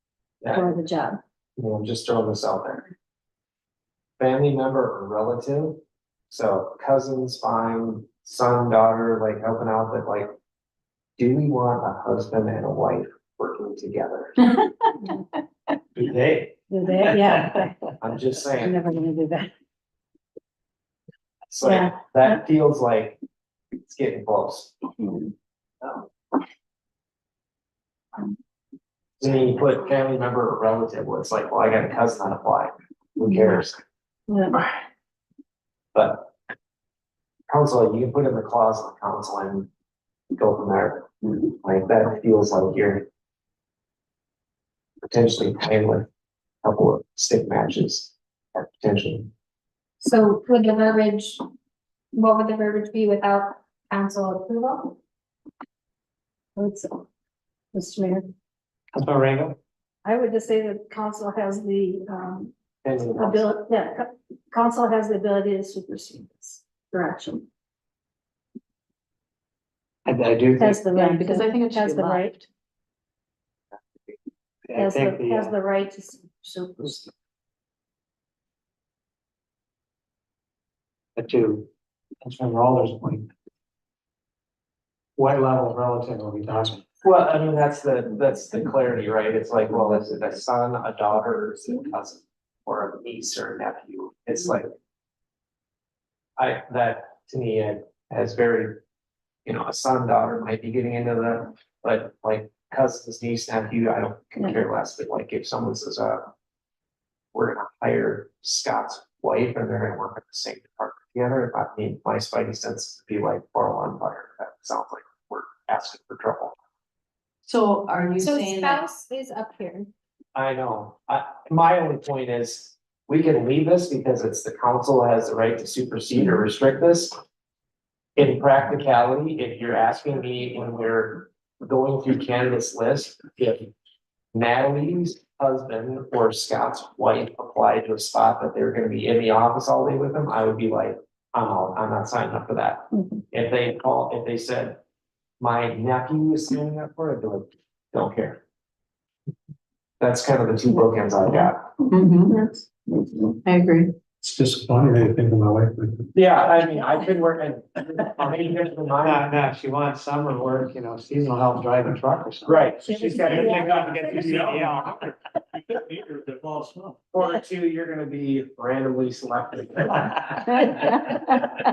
Yeah, for the job. you know, I'm just throwing this out there. Family member or relative, so cousins, fine, son, daughter, like helping out, but like, do we want a husband and a wife working together? good day. Do that, yeah. I'm just You're saying, never gonna do that. so that feels like it's getting close. I mean, you put family member or relative, well, it's like, well, I got a cousin on a fly, who cares? Yeah. But council, you can put in the clause on council and go from there. Like, that feels like you're potentially playing with a couple of stick matches, or potentially. So would the verbiage, what would the verbiage be without council approval? Let's- Mr. Mayor, Councilman Raven, I would just say that council has the um depending on- ability, yeah, co- council has the ability to supersede this direction. I I do think, Has the Yeah, right. to- because I think it should Has be the right, left. I has think the, the, has uh, the right to su- supersede. the two, Councilman Roller's point. What level of relative are we talking? Well, I mean, that's the, that's the clarity, right? It's like, well, is it a son, a daughter, or is it a cousin? Or a niece or a nephew? It's like. I, that to me uh, has very, you know, a son, daughter might be getting into the, but like cousins, niece, nephew, I don't could care less, but like if someone says, uh. We're gonna hire Scott's wife and they're gonna work at the same department together, I mean, my spidey sense would be like, borrow on fire, that sounds like we're asking for trouble. So are you So saying that? spouse is up here. I know, I, my only point is, we can leave this because it's the council has the right to supersede or restrict this. In practicality, if you're asking me when we're going through candidates list, if. Natalie's husband or Scott's wife applied to a spot that they were gonna be in the office all day with them, I would be like, I'm out, I'm not signing up for that. Mhm. If they call, if they said, my nephew is signing up for it, I'd be like, don't care. That's kind of the two bookends I got. Mhm. Mm-hmm. I agree. It's just one way to think of my wife. but- Yeah, I mean, I've been working. how many years of mine? No, no, if she wants summer work, you know, seasonal help, drive a truck or something. Right, She's got to pick up and get the E CDL. or two, you're gonna be randomly selected. But that,